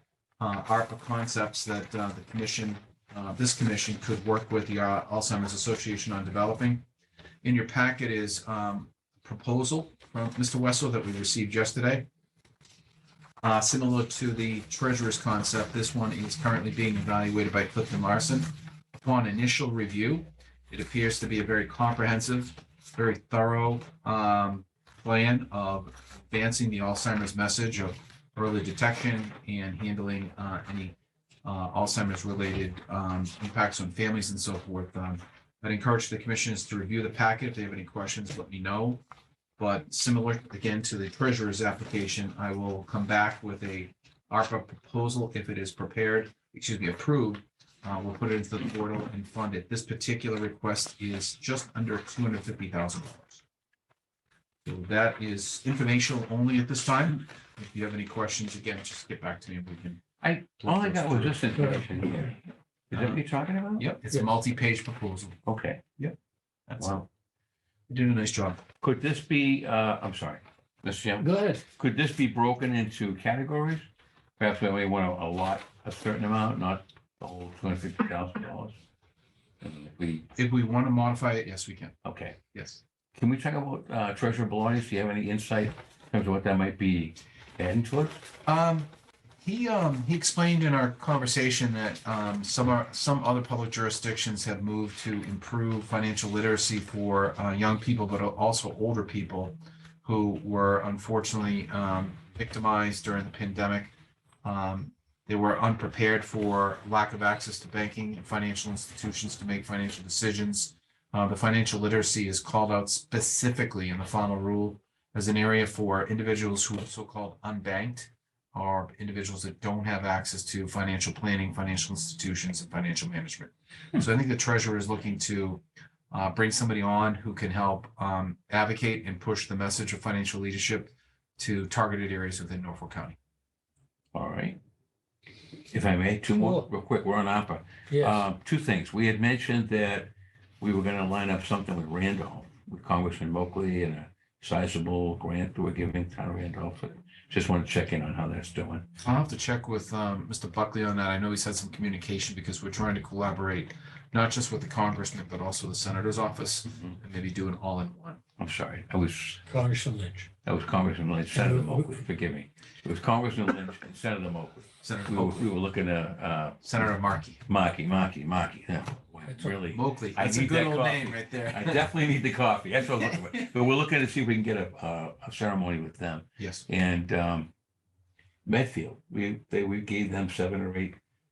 uh, ARPA concepts that uh, the commission, uh, this commission could work with the uh, Alzheimer's Association on developing. In your packet is um, proposal from Mr. Wessel that we received yesterday. Uh, Similar to the treasurer's concept, this one is currently being evaluated by Clifton Larson. Upon initial review, it appears to be a very comprehensive, very thorough um, plan of advancing the Alzheimer's message of early detection and handling uh, any uh, Alzheimer's-related um, impacts on families and so forth. Um, I'd encourage the commissioners to review the packet. If they have any questions, let me know. But similar, again, to the treasurer's application, I will come back with a ARPA proposal if it is prepared, excuse me, approved. Uh, We'll put it into the portal and fund it. This particular request is just under two hundred fifty thousand dollars. So that is informational only at this time. If you have any questions, again, just get back to me if we can. I, all I got was this information here. Is that Uh, what you're talking about? Yep, it's a multi-page proposal. Okay, That's, wow. you did a nice job. Could this be, uh, I'm sorry, Mr. Chairman, Go ahead. could this be broken into categories? Perhaps we only want to allot a certain amount, not the whole two hundred fifty thousand dollars. We, If we want to modify it, yes, we can. okay, Yes. can we talk about uh, Treasurer Bellotti? Do you have any insight in terms of what that might be adding to it? Um, he, um, he explained in our conversation that, um, some are, some other public jurisdictions have moved to improve financial literacy for, uh, young people, but also older people who were unfortunately, um, victimized during the pandemic. Um, they were unprepared for lack of access to banking and financial institutions to make financial decisions. Uh, the financial literacy is called out specifically in the final rule as an area for individuals who are so-called unbanked are individuals that don't have access to financial planning, financial institutions, and financial management. So I think the treasurer is looking to uh, bring somebody on who can help um, advocate and push the message of financial leadership to targeted areas within Norfolk County. All right. If I may, two more, Sure. real quick, we're on ARPA. Yes. Uh, Two things. We had mentioned that we were going to line up something with Randolph, with Congressman Moakley and a sizable grant that we're giving town of Randolph. But Just want to check in on how that's doing. I'll have to check with um, Mr. Buckley on that. I know he's had some communication because we're trying to collaborate, not just with the congressman, but also the senator's office, and maybe do an all-in-one. I'm sorry, I was, Congressman Lynch. that was Congressman Lynch, Senator Moakley, forgive me. It was Congressman Lynch and Senator Moakley. Senator We were, Moakley, we were looking at uh, Senator Markey, Markey, Markey, Markey. Yeah, wow, That's Really, Moakley. I That's a need good that old coffee. name right there. I definitely need the coffee. That's what I'm looking for. But we're looking to see if we can get a, uh, a ceremony with them. Yes. And um, Medfield, we, they, we gave them seven or eight